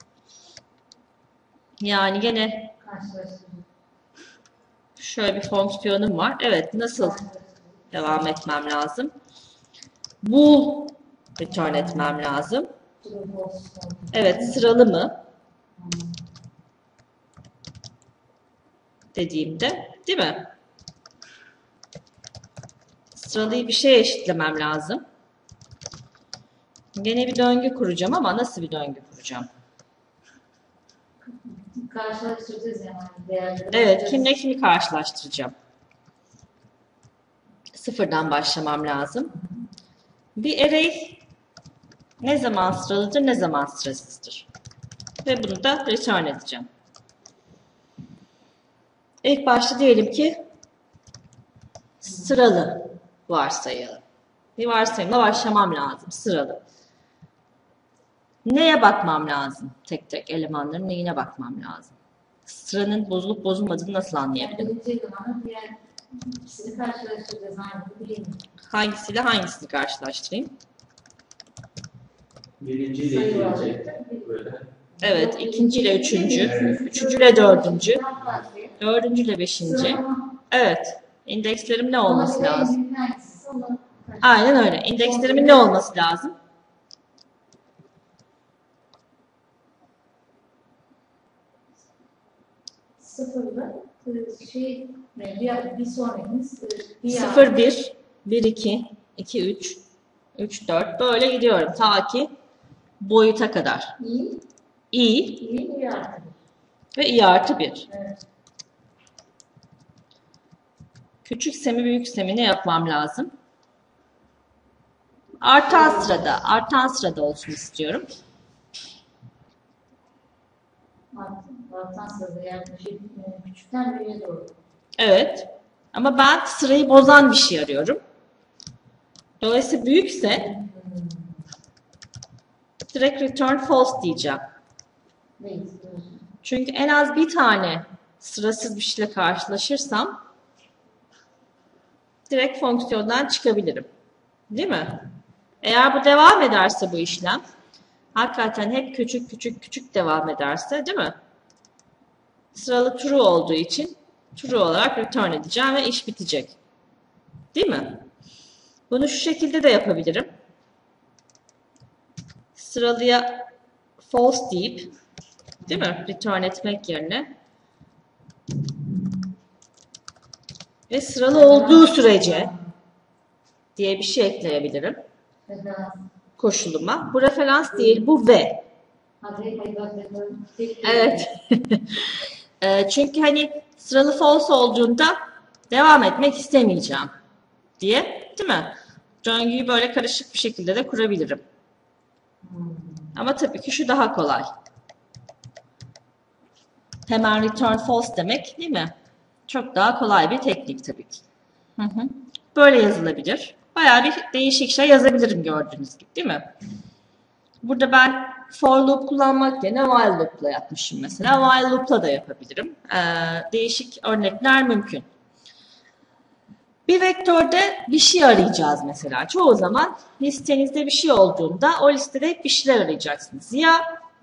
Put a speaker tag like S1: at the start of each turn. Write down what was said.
S1: Yani gene şöyle bir fonksiyonum var. Evet nasıl devam etmem lazım? Bool return etmem lazım. Evet sıralı mı? Dediğimde değil mi? Sıralıyı bir şeye eşitlemem lazım. Gene bir döngü kuracağım ama nasıl bir döngü kuracağım?
S2: Karşılaştıracağız yani.
S1: Evet, kimle kimi karşılaştıracağım? Sıfırdan başlamam lazım. Bir array ne zaman sıralıdır, ne zaman sırasızdır? Ve bunu da return edeceğim. İlk başta diyelim ki sıralı varsayalım. Bir varsayımla başlamam lazım, sıralı. Neye bakmam lazım? Tek tek elemanların neyine bakmam lazım? Sıranın bozulup bozulmadığını nasıl anlayabilirim? Hangisiyle hangisini karşılaştırayım?
S3: Birinci ile
S2: Sayı var.
S3: ikinci.
S1: Evet, ikinci ile üçüncü, üçüncü ile dördüncü,
S2: Tam tersi.
S1: dördüncü ile beşinci. Evet, indekslerim ne olması lazım? Aynen öyle. İndekslerimin ne olması lazım?
S2: Sıfırla e, şey e, bir, bir sonrakimiz e, bir
S1: 0, 1, 1, 2, 2, 3, 3, 4 böyle gidiyorum ta ki boyuta kadar.
S2: İyi,
S1: i
S2: iyi, iyi artı.
S1: ve i artı 1.
S2: Evet.
S1: Küçük semi büyük semi ne yapmam lazım? Artan sırada, artan sırada olsun istiyorum.
S2: Sırada yani e, küçükten büyüğe doğru.
S1: Evet. Ama ben sırayı bozan bir şey arıyorum. Dolayısıyla büyükse direkt return false diyeceğim. Çünkü en az bir tane sırasız bir şeyle karşılaşırsam direkt fonksiyondan çıkabilirim. Değil mi? Eğer bu devam ederse bu işlem hakikaten hep küçük küçük küçük devam ederse değil mi? Sıralı true olduğu için true olarak return edeceğim ve iş bitecek. Değil mi? Bunu şu şekilde de yapabilirim. Sıralıya false deyip değil mi? Return etmek yerine ve sıralı olduğu sürece diye bir şey ekleyebilirim koşuluma. Bu referans değil, bu ve. Evet. Eee, Çünkü hani sıralı false olduğunda devam etmek istemeyeceğim diye, değil mi? Döngüyü böyle karışık bir şekilde de kurabilirim.
S2: Hmm.
S1: Ama tabii ki şu daha kolay. Hemen return false demek değil mi? Çok daha kolay bir teknik tabii ki. Hı hı. Böyle yazılabilir. Bayağı bir değişik şey yazabilirim gördüğünüz gibi değil mi? Burada ben for loop kullanmak yerine while loop'la yapmışım mesela. While loop'la da yapabilirim. Ee, değişik örnekler mümkün. Bir vektörde bir şey arayacağız mesela. Çoğu zaman listenizde bir şey olduğunda o listede bir şeyler arayacaksınız. Ya